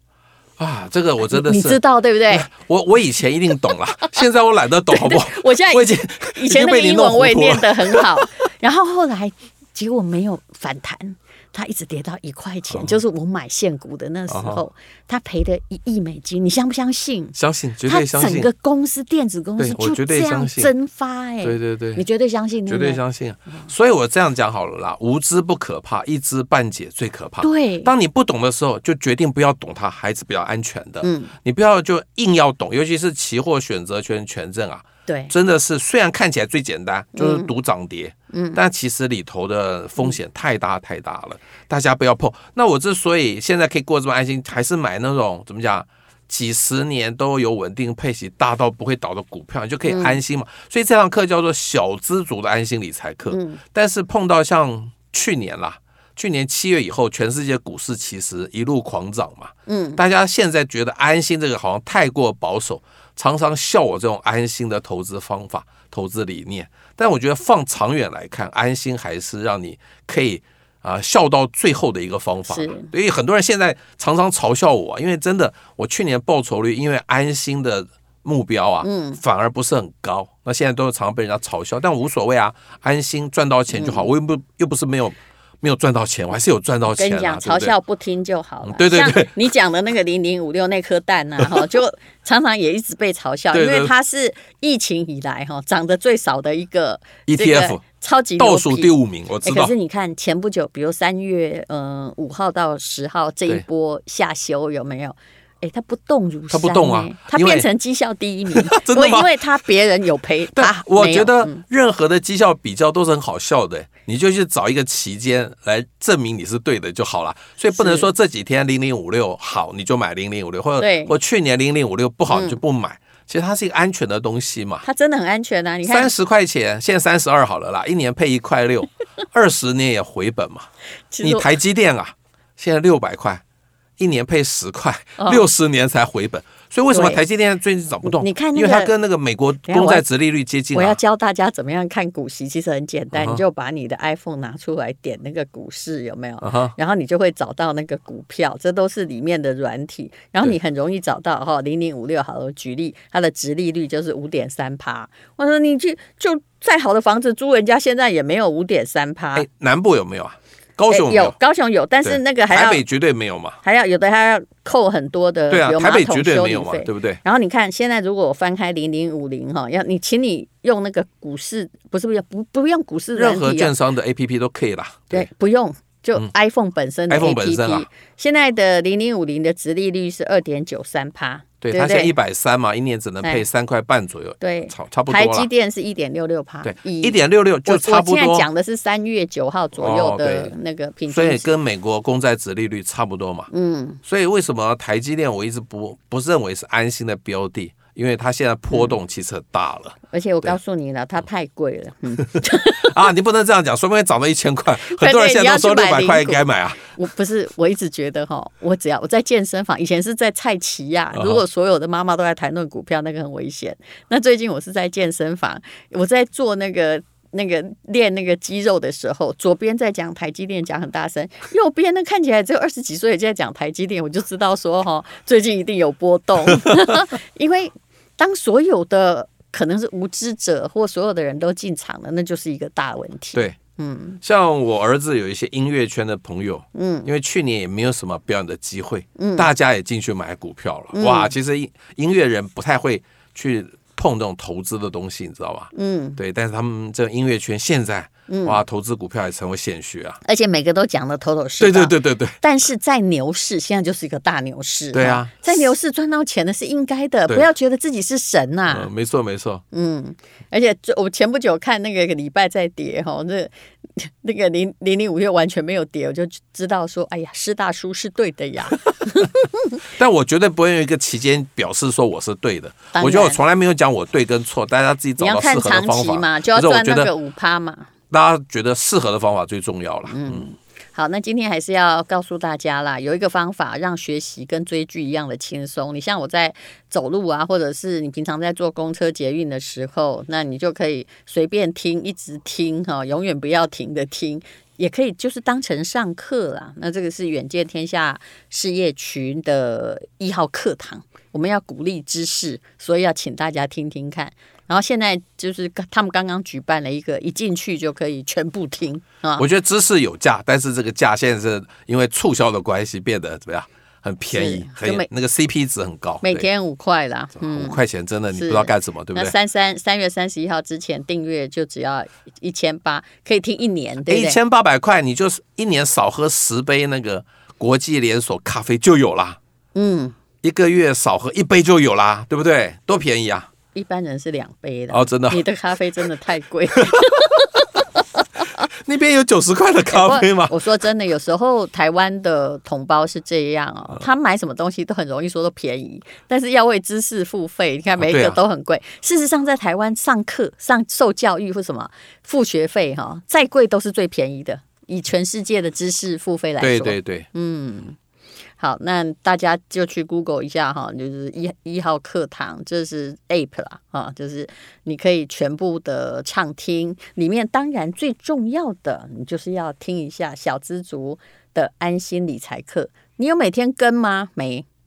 啊，这个我真的你是啊你知道对不对？我我以前一定 懂了，现在我懒得懂，好不好？我现在我已经 以前那已经个被你英弄文我也糊涂念了。得很好，然后后来结果没有反弹，它一直跌到一块哦钱，就是我买现股的那时候，它赔了一亿美金，你相不相信？相信，绝它对相整信个，公司电子公司对我就绝这对样相信蒸发哎、对对对你，绝对相信对绝不对对？相信。啊嗯所以我这样讲好了啦，无知不可怕，一知半解最可怕。对，当你不懂的时候，就决定不要懂它，还是比较安全的。嗯，你不要就硬要懂，尤其是期货选择权权证啊，对，真的是虽然看起来最简单，就是赌涨跌，嗯，但其实里头的风险太大太大了，大家不要碰。那我之所以现在可以过这么安心，还是买那种怎么讲？几十年都有稳定配息，大到不会倒的股票，你就可以安心嘛。所以这堂课叫做小资族的安心理财课。但是碰到像去年啦，去年七月以后，全世界股市其实一路狂涨嘛。嗯，大家现在觉得安心这个好像太过保守，常常笑我这种安心的投资方法、投资理念。但我觉得放长远来看，安心还是让你可以啊、笑到最后的一个方法。是所以很多人现在常常嘲笑我，因为真的我去年报酬率因为安心的目标啊，嗯反而不是很高。那现在都常被人家嘲笑，但无所谓啊，安心赚到钱嗯就好。我又不又不是没有没有赚到钱，我还是有赚到跟钱你啊讲，，对嘲不对？笑不听就好了嗯。对对对像你讲的那个零零五六那颗蛋呐，哈，就常常也一直被嘲笑，对因对为它是疫情以来哈涨得最少的一个 ETF 这个超级 E 倒数第五。五名，我哎知可道是。你看前不久，比如三月嗯五号到十号这一对波下修有没有？哎，它不动如山、它不动啊哎它因为，变成绩效第一名 真的吗因为它别人有赔，但它我没有觉得嗯任何的绩效比较都是很好笑的，你就去找一个期间来证明你是对的就好了。所以不能是说这几天零零五六好你就买零零五六，或者对或去年零零五六不好你就不买。其实它是一个安全的东西嘛，它真的很安全啊！你看三十块钱现在三十二好了啦，一年配一 块六，二十年也回本嘛。其你实我台积电啊，现在六百块，一年配十块哦，六十年才回本。所以为什么对台积电最近涨不动？你看那因为它个跟那个美国下公我债要殖利率接近我要啊。教大家怎么样看股息，其实很简单嗯哼你就把你的 iPhone 拿出来点那个股市有没有啊哈，然后你就会找到那个股票，这都是里面的软体，然后你很容易找到哈，零零五六好了，我举例它的值利率就是五点三趴。我说你去就再好的房子租人家现在也没有五点三趴，哎，南部有没有啊？高哎雄有没有有？高雄有，但对是那个还台北要绝对没有嘛。还要有的还要扣很多的对啊有，台马北桶绝对修没理有嘛，费对不对？然后你看，现在如果我翻开零零五零哈，要你，请你用那个股市，不是不用，不不用股市软任体何哦券商的 APP 都可以啦。对，不用就 iPhone 本身的 iPhone APP。本身啊现在的零零五零的殖利率是二点九三趴，对，不它现在一对？百三嘛，一年只能配哎三块半左右，对，差差不多台积了。电是一点六六趴，对，以一点六六我就差不我现在多，讲的是三月九号左右哦的对那个平所以均值。跟美国公债值利率差不多嘛。嗯，所以为什么台积电我一直不不认为是安心的标的？因为它现在嗯波动其实很大了、而且我告诉你了，它太贵了。嗯，啊！你不能这样讲，说不定涨到一千 块，很多人现在都说六对百你要去买块零股该买啊。我不是，我一直觉得哈，我只要我在健身房，以前是在菜奇亚嗯，哼如果所有的妈妈都在谈论股票，那个很危险。那最近我是在健身房，我在做那个。那个练那个肌肉的时候，左边在讲台积电讲很大声，右边那看起来只有二十几岁就在讲台积电，我就知道说哈，最近一定有波 动，因为当所有的可能是无知者或所有的人都进场了，那就是一个大问题。对，嗯，像我儿子有一些音乐圈的朋友，嗯，因为去年也没有什么表演的机会，嗯，大家也进去买股票了，嗯哇，其实音音乐人不太会去碰这种投资的东西，你知道吧？嗯，对，但是他们这音乐圈现在，哇，投资股票也成为显学啊，而且每个都讲的头头是对道。对对对对，但是在牛市，现在就是一个大牛市。对哈啊在牛市赚到钱的是应该的，对不要觉得自己是神呐、嗯，没错没错，嗯，而且这我前不久看那个礼拜在跌哈，那 那个零零零五月完全没有跌，我就知道说，哎呀，师大叔是对的呀。但我绝对不会用一个期间表示说我是对的当，然我觉得我从来没有讲我对跟错，大家自 己找你要到看适合的长方期嘛，法。就要可是我赚觉那得个五趴嘛。大家觉得适合的方法最重要了。嗯，好，那今天还是要告诉大家啦，有一个方法让学习跟追剧一样的轻松。你像我在走路啊，或者是你平常在坐啊公车、捷运的时候，那你就可以随便听，一直听哈、永远不要停的听，也可以就是当成上课啦。那这个是远见天下事业群的一号课堂，我们要鼓励知识，所以要请大家听听看。然后现在就是他们刚刚举办了一个，一进去就可以全部听啊。我觉得知识有价，但是这个价现在是因为促销的关系变得怎么样？很便宜是，很就每那个 CP 值很高，每对天五块啦，五嗯，块钱真的你不是知道干什么，对不那对？三三三月三十一号之前订阅就只要一千八，可以听一年，对不哎一对？千八百块，你就是一年少喝十杯那个国际连锁咖啡就有啦，嗯，一个月少喝一杯就有啦，对不对？多便宜啊！一般人是两杯的。哦，真的啊，你的咖啡真的太贵， 那边有九十块的咖 啡吗？我说真的，有时候台湾的同胞是这样嗯哦，他买什么东西都很容易说都便宜，但是要为知识付费，你看每一对个啊都很贵。事实上，在台湾上课、上受教育或什么付学费哈、再贵都是最便宜的。以全世界的知识付费来说，对对对，好，那大家就去 Google 一下哈，就是一一号课堂，这是 App 啦啊，就是你可以全部的畅听，里面当然最重要的，你就是要听一下小资族的安心理财课。你有每天跟吗？没